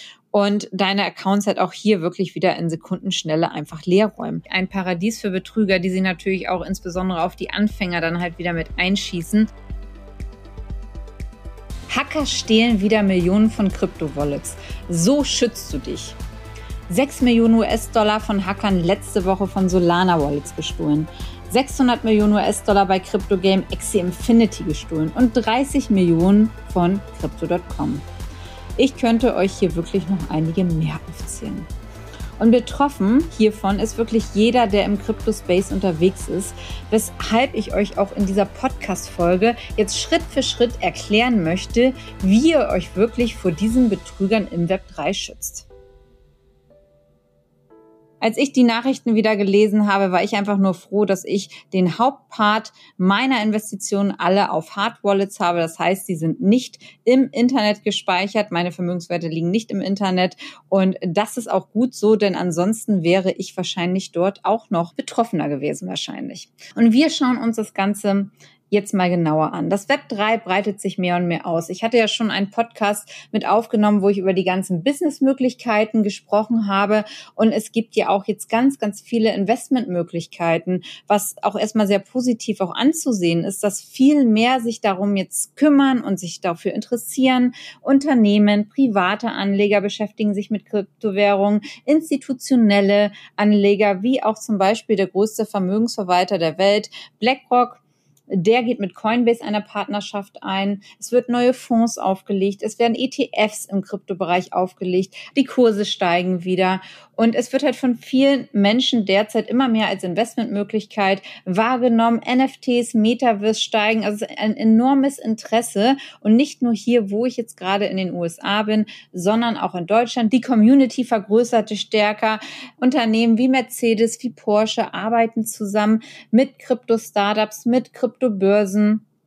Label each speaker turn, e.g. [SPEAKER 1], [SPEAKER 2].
[SPEAKER 1] und deine Accounts halt auch hier wirklich wieder in Sekundenschnelle einfach leer räumen. Ein Paradies für Betrüger, die sie natürlich auch insbesondere auf die Anfänger dann halt wieder mit einschießen. Hacker stehlen wieder Millionen von Kryptowallets. So schützt du dich. 6 Millionen US-Dollar von Hackern letzte Woche von Solana Wallets gestohlen. 600 Millionen US-Dollar bei Crypto-Game Axie Infinity gestohlen und 30 Millionen von Crypto.com. Ich könnte euch hier wirklich noch einige mehr aufzählen. Und betroffen hiervon ist wirklich jeder, der im Crypto-Space unterwegs ist, weshalb ich euch auch in dieser Podcast-Folge jetzt Schritt für Schritt erklären möchte, wie ihr euch wirklich vor diesen Betrügern im Web 3 schützt. Als ich die Nachrichten wieder gelesen habe, war ich einfach nur froh, dass ich den Hauptpart meiner Investitionen alle auf Hard Wallets habe. Das heißt, sie sind nicht im Internet gespeichert. Meine Vermögenswerte liegen nicht im Internet. Und das ist auch gut so, denn ansonsten wäre ich wahrscheinlich dort auch noch betroffener gewesen wahrscheinlich. Und wir schauen uns das Ganze jetzt mal genauer an. Das Web 3 breitet sich mehr und mehr aus. Ich hatte ja schon einen Podcast mit aufgenommen, wo ich über die ganzen Businessmöglichkeiten gesprochen habe. Und es gibt ja auch jetzt ganz, ganz viele Investmentmöglichkeiten, was auch erstmal sehr positiv auch anzusehen ist, dass viel mehr sich darum jetzt kümmern und sich dafür interessieren. Unternehmen, private Anleger beschäftigen sich mit Kryptowährungen, institutionelle Anleger, wie auch zum Beispiel der größte Vermögensverwalter der Welt, BlackRock, der geht mit Coinbase einer Partnerschaft ein. Es wird neue Fonds aufgelegt. Es werden ETFs im Kryptobereich aufgelegt. Die Kurse steigen wieder. Und es wird halt von vielen Menschen derzeit immer mehr als Investmentmöglichkeit wahrgenommen. NFTs, Metaverse steigen. Also ein enormes Interesse. Und nicht nur hier, wo ich jetzt gerade in den USA bin, sondern auch in Deutschland. Die Community vergrößerte stärker. Unternehmen wie Mercedes, wie Porsche arbeiten zusammen mit Krypto-Startups, mit Kryptobörsen